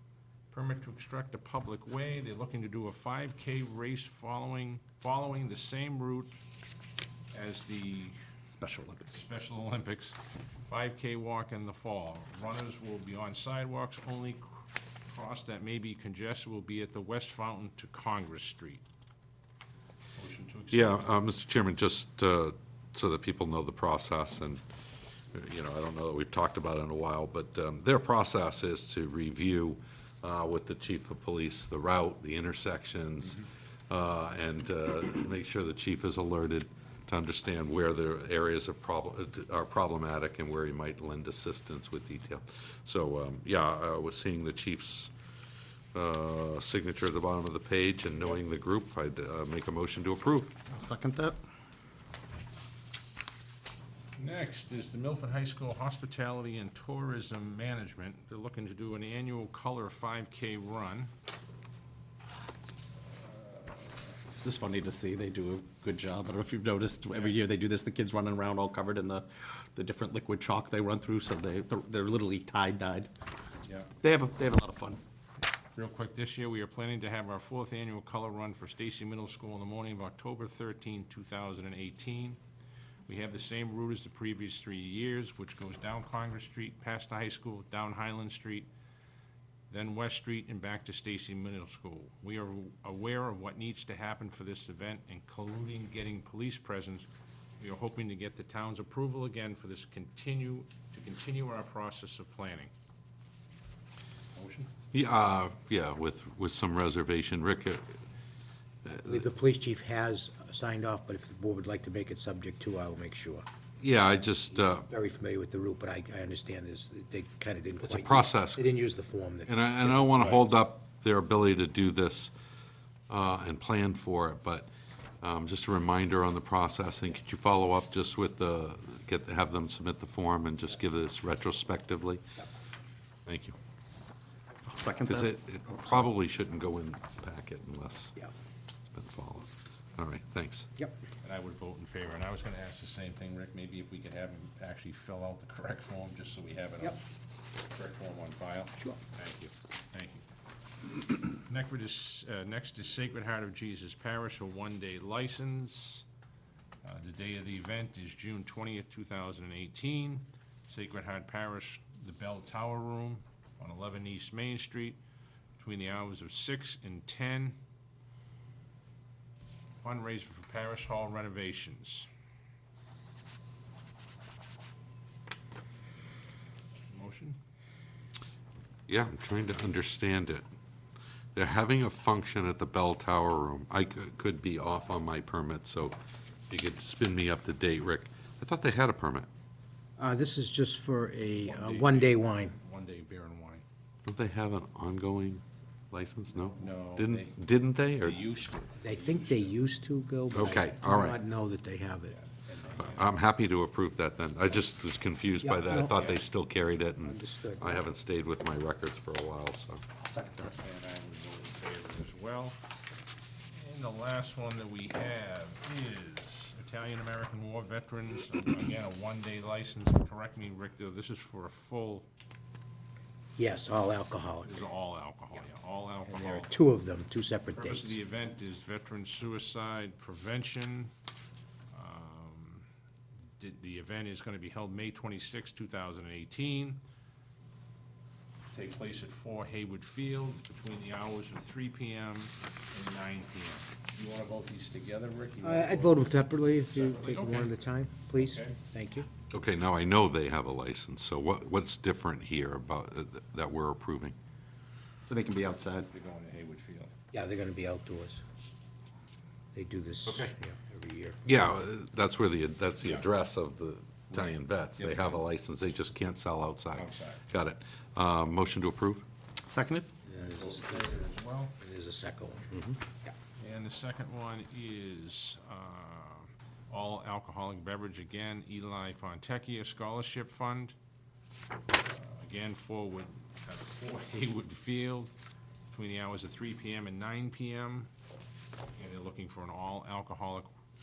Permit to extract a public way. They're looking to do a 5K race following, following the same route as the Special Olympics. Special Olympics, 5K walk in the fall. Runners will be on sidewalks, only c- cross that may be congested will be at the West Fountain to Congress Street. Motion to accept. Yeah, uh, Mr. Chairman, just uh, so that people know the process, and, uh, you know, I don't know that we've talked about it in a while, but um, their process is to review uh, with the chief of police the route, the intersections, uh, and uh, make sure the chief is alerted to understand where the areas of problem, are problematic and where he might lend assistance with detail. So, um, yeah, I was seeing the chief's uh, signature at the bottom of the page and knowing the group, I'd uh, make a motion to approve. Second that? Next is the Milford High School Hospitality and Tourism Management. They're looking to do an annual color 5K run. It's just funny to see. They do a good job. I don't know if you've noticed, every year they do this, the kids running around all covered in the, the different liquid chalk they run through, so they, they're- they're literally tie-dyed. Yeah. They have, a they have a lot of fun. Real quick, this year, we are planning to have our fourth annual color run for Stacy Middle School on the morning of October 13, 2018. We have the same route as the previous three years, which goes down Congress Street, past the high school, down Highland Street, then West Street, and back to Stacy Middle School. We are aware of what needs to happen for this event, including getting police presence. We are hoping to get the town's approval again for this continue, to continue our process of planning. Motion? Yeah, uh, yeah, with, with some reservation. Rick, uh, I believe The police chief has signed off, but if the board would like to make it subject to, I will make sure. yeah, I just, uh, Very familiar with the route, but I, I understand this, they kind of didn't quite. It's a process. They didn't use the form that. and I, and I don't want to hold up their ability to do this uh, and plan for it, but um, just a reminder on the process, and could you follow up just with the, get, have them submit the form and just give this retrospectively? Thank you. Second Because that? it, it probably shouldn't go in the packet unless Yeah. it's been followed. All right, thanks. Yep. And I would vote in favor, and I was gonna ask the same thing, Rick, maybe if we could have him actually fill out the correct form, just so we have it on, Yep. correct form on file. Sure. Thank you, thank you. Next is, uh, next is Sacred Heart of Jesus Parish, a one-day license. Uh, the day of the event is June twentieth, two thousand and eighteen. Sacred Heart Parish, the Bell Tower Room on eleven East Main Street, between the hours of six and ten fundraiser for Parish Hall renovations. Motion? Yeah, I'm trying to understand it. They're having a function at the Bell Tower Room. I could could be off on my permit, so if you could spin me up to date, Rick. I thought they had a permit. Uh, this is just for a, uh, One day. one-day wine. One day beer and wine. Don't they have an ongoing license? No? No, Didn't, didn't they? Or, used to. I think they used to, Bill, but I Okay, do all right. not know that they have it. I'm happy to approve that then. I just was confused by Yeah, that. I no. thought they still carried it, and Understood. I haven't stayed with my records for a while, so. Second that. And I would vote in favor as well. And the last one that we have is Italian-American War Veterans, again, a one-day license. Correct me, Rick, though, this is for a full, Yes, all alcoholic. this is all alcohol, yeah, all And there are alcohol. two of them, two separate Purpose of dates. the event is veteran suicide prevention. Um, The, the event is gonna be held May 26, thousand and eighteen. Take place at four Haywood Field between the hours of three PM and nine PM. You wanna vote these together, Rick? You Uh, wanna I'd vote them separately if you take Okay. one at a time, please. Okay. Thank you. Okay, now I know they have a license, so what, what's different here about, uh, that we're approving? So they can be outside. They're going to Haywood Field. Yeah, they're gonna be outdoors. They do this, yeah, every year. Yeah, uh, that's where the, that's the Yeah. address of the Italian vets. They Yep. have a license, they just can't sell outside. Outside. Got it. Uh, Motion to approve? Seconded? And Vote in there's favor as well. a- There's a second one. And the second one is uh, all alcoholic beverage, again, Eli Fontecchio Scholarship Fund. Uh, Again, forward, at four Haywood Field, between the hours of three PM and nine PM. And they're looking for an all alcoholic